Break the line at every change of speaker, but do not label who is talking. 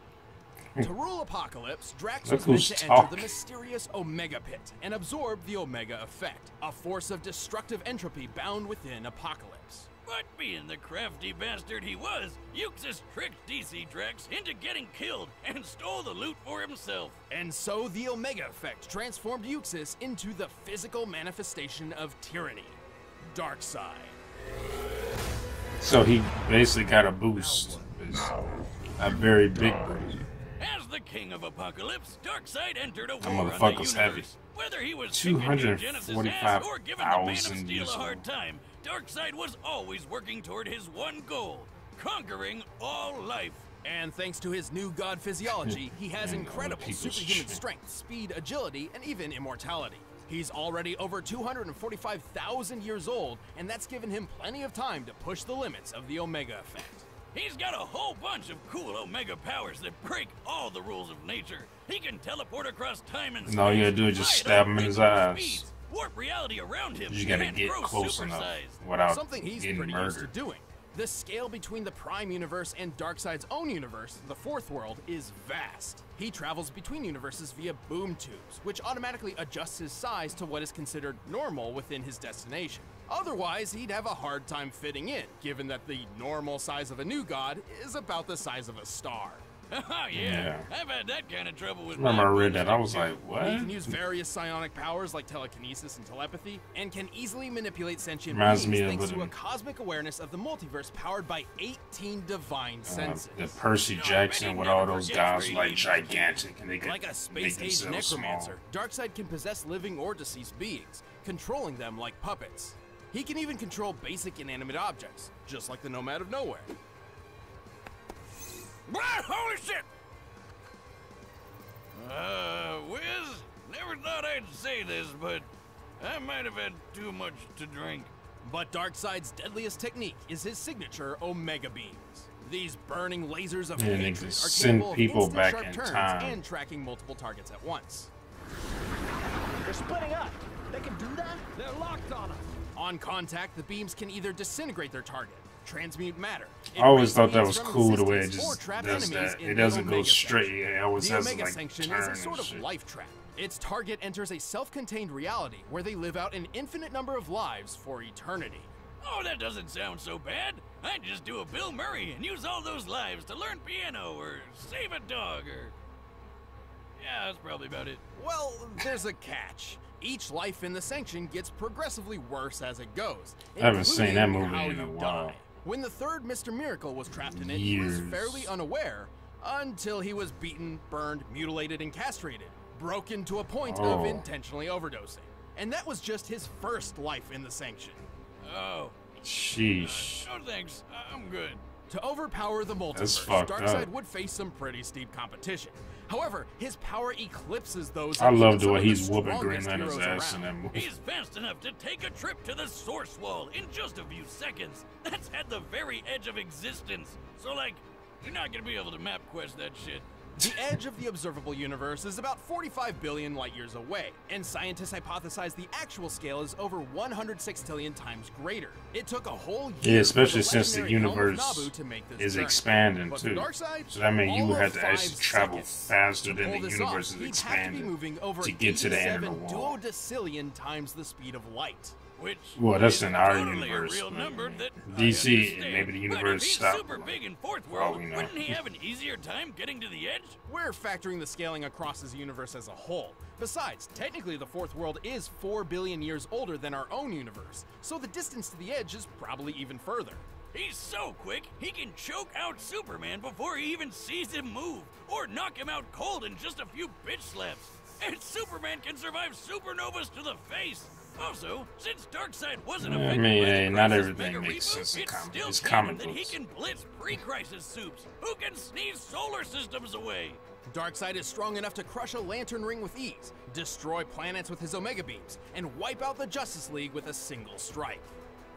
To rule Apokolips, Drax was meant
who's
to enter the mysterious Omega Pit and absorb the Omega Effect, a force of destructive entropy bound within Apokolips.
But being the crafty bastard he was, Uxas tricked DC Drax into getting killed and stole the loot for himself.
And so the Omega Effect transformed Uxas into the physical manifestation of tyranny, Darkseid.
So he basically got a boost. A very big boost.
As the king of Apokolips, Darkseid entered a war on the
motherfucker's
universe.
heavy.
Whether he was kicking Genesis ass or giving the Man of
245,000
Steel
years
a hard time, Darkseid was always working toward his one goal: conquering all life.
And thanks to his new god physiology, he has incredible superhuman strength, speed, agility, and even immortality. He's already over 245,000 years old, and that's given him plenty of time to push the limits of the Omega Effect.
He's got a whole bunch of cool Omega powers that break all the rules of nature. He can teleport across time and
And all you gotta do is just stab him in his eyes.
speeds, warp reality around him.
You gotta get close enough
supersized.
without
Something he's
getting
pretty used to doing. The scale between the Prime Universe and Darkseid's own universe, the Fourth World, is vast. He travels between universes via boom tubes, which automatically adjusts his size to what is considered normal within his destination. Otherwise, he'd have a hard time fitting in, given that the normal size of a new god is about the size of a star.
Oh, yeah.
Yeah.
I've had that kind of trouble with
Remember I read that, I was like, what?
He can use various psionic powers like telekinesis and telepathy, and can easily manipulate sentient
Reminds
beings
me
thanks to a cosmic awareness of the multiverse powered by 18 divine
Uh,
senses.
the Percy
You know,
Jackson with all those guys like gigantic and they
Like a
make
space age necromancer,
small.
Darkseid can possess living or deceased beings, controlling them like puppets. He can even control basic inanimate objects, just like the Nomad of Nowhere.
Ah, holy shit! Uh, Wiz, never thought I'd say this, but I might have had too much to drink.
But Darkseid's deadliest technique is his signature Omega Beams. These burning lasers of
Yeah,
hatred are
send
capable of
people
instant
back
sharp
in
turns
time.
and tracking multiple targets at once.
They're splitting up. They can do that? They're locked on us.
On contact, the beams can either disintegrate their target, transmute matter.
I always thought that was cool the way it just
trap
does
enemies
that. It doesn't go straight.
Section.
It always
The
has
Omega
like
Sanction
turn
is a sort of
shit.
life trap. Its target enters a self-contained reality where they live out an infinite number of lives for eternity.
Oh, that doesn't sound so bad. I'd just do a Bill Murray and use all those lives to learn piano or save a dog or. Yeah, that's probably about it.
Well, there's a catch. Each life in the sanction gets progressively worse as it goes.
I haven't seen that
including
movie
how
in a
you
while.
die. When the third Mr. Miracle was trapped in it, he was fairly unaware until he was beaten, burned, mutilated, and castrated, broken to a point of
Oh.
intentionally overdosing. And that was just his first life in the sanction.
Oh,
Sheesh.
no thanks. I- I'm good.
To overpower the multiverse,
fucked
Darkseid
up.
would face some pretty steep competition. However, his power eclipses those.
I love the way he's whooping Green
strongest
Lantern's
heroes
ass in that movie.
He's fast enough to take a trip to the Source Wall in just a few seconds. That's at the very edge of existence. So, like, you're not gonna be able to MapQuest that shit.
The edge of the observable universe is about 45 billion light years away, and scientists hypothesize the actual scale is over 100 sextillion times greater. It took a whole year
Yeah, especially
the
since the
legendary Helm of
universe
to make this
is expanding
But
too.
Darkseid,
So that means you have to actually travel faster than the universe
off,
is expanding
to be moving over
to get to the end of the wall.
duodecillion times the speed of light.
Which
Well, that's in our
totally
universe,
real number that
DC,
I
maybe the
But
universe
if he's
stopped,
super big in Fourth World,
we know.
wouldn't he have an easier time getting to the edge?
We're factoring the scaling across his universe as a whole. Besides, technically the fourth world is 4 billion years older than our own universe, so the distance to the edge is probably even further.
He's so quick, he can choke out Superman before he even sees him move, or knock him out cold in just a few bitch slaps. And Superman can survive supernovas to the face. Also, since Darkseid wasn't
Yeah, I mean, hey, not everything makes
reboot,
sense in
it's
comic-
still
it's
canon
comic
that he can blitz pre-crisis soups, who can sneeze solar systems away.
Darkseid is strong enough to crush a lantern ring with ease, destroy planets with his Omega Beams, and wipe out the Justice League with a single strike.